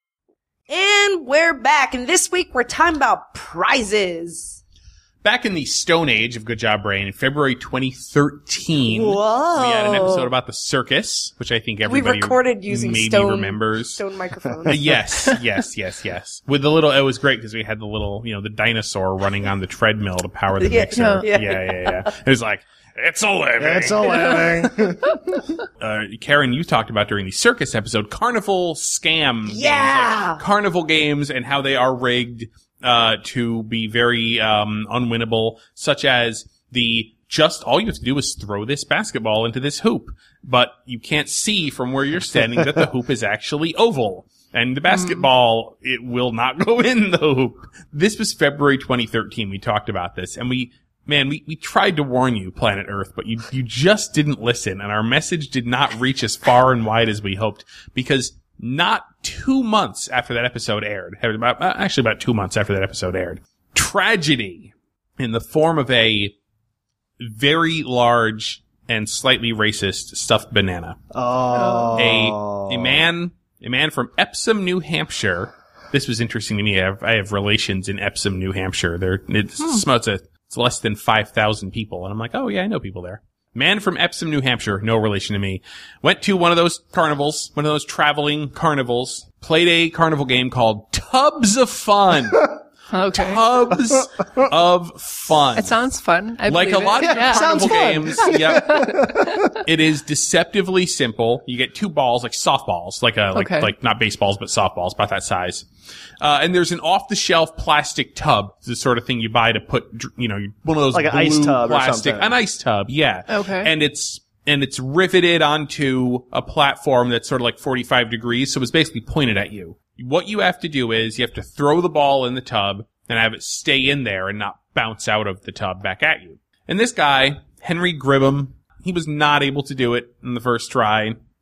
And we're back. And this week we're talking about prizes. Back in the Stone Age of Good Job Brain, in February 2013, Whoa. we had an episode about the circus, which I think everybody we recorded using maybe stone remembers. stone microphones. yes, yes, yes, yes. With the little, it was great because we had the little, you know, the dinosaur running on the treadmill to power the Yeah, mixer. yeah. Yeah, yeah, yeah. It was like, it's a living. It's a living. uh, Karen, you talked about during the circus episode, carnival scam. games, Yeah. like carnival games and how they are rigged uh, to be very um, unwinnable, such as the just all you have to do is throw this basketball into this hoop, but you can't see from where you're standing that the hoop is actually oval. And the basketball, it will not go in the hoop. This was February 2013. We talked about this and we Man, we, we tried to warn you, planet Earth, but you, you just didn't listen, and our message did not reach as far and wide as we hoped because not two months after that episode aired, about, uh, actually about two months after that episode aired, tragedy in the form of a very large and slightly racist stuffed banana. Oh. A, a man, a man from Epsom, New Hampshire. This was interesting to me. I have, I have relations in Epsom, New Hampshire. There, it's, Hmm. sm- it's, a, it's less than 5,000 people. And I'm like, oh yeah, I know people there. Man from Epsom, New Hampshire, no relation to me, went to one of those carnivals, one of those traveling carnivals, played a carnival game called Tubs of Fun. Okay. Tubs of Fun It sounds fun. I like a believe it. lot of Yeah. carnival games. yep. It is deceptively simple. You get two balls, like softballs, like a like Okay. like not baseballs, but softballs, about that size. Uh, and there's an off-the-shelf plastic tub, the sort of thing you buy to put, dr- you know, one of those Like an blue ice tub or plastic, something. an ice tub, yeah. Okay. And it's and it's riveted onto a platform that's sort of like 45 degrees, so it's basically pointed at you. What you have to do is you have to throw the ball in the tub and have it stay in there and not bounce out of the tub back at you. And this guy, Henry Gribham, he was not able to do it in the first try,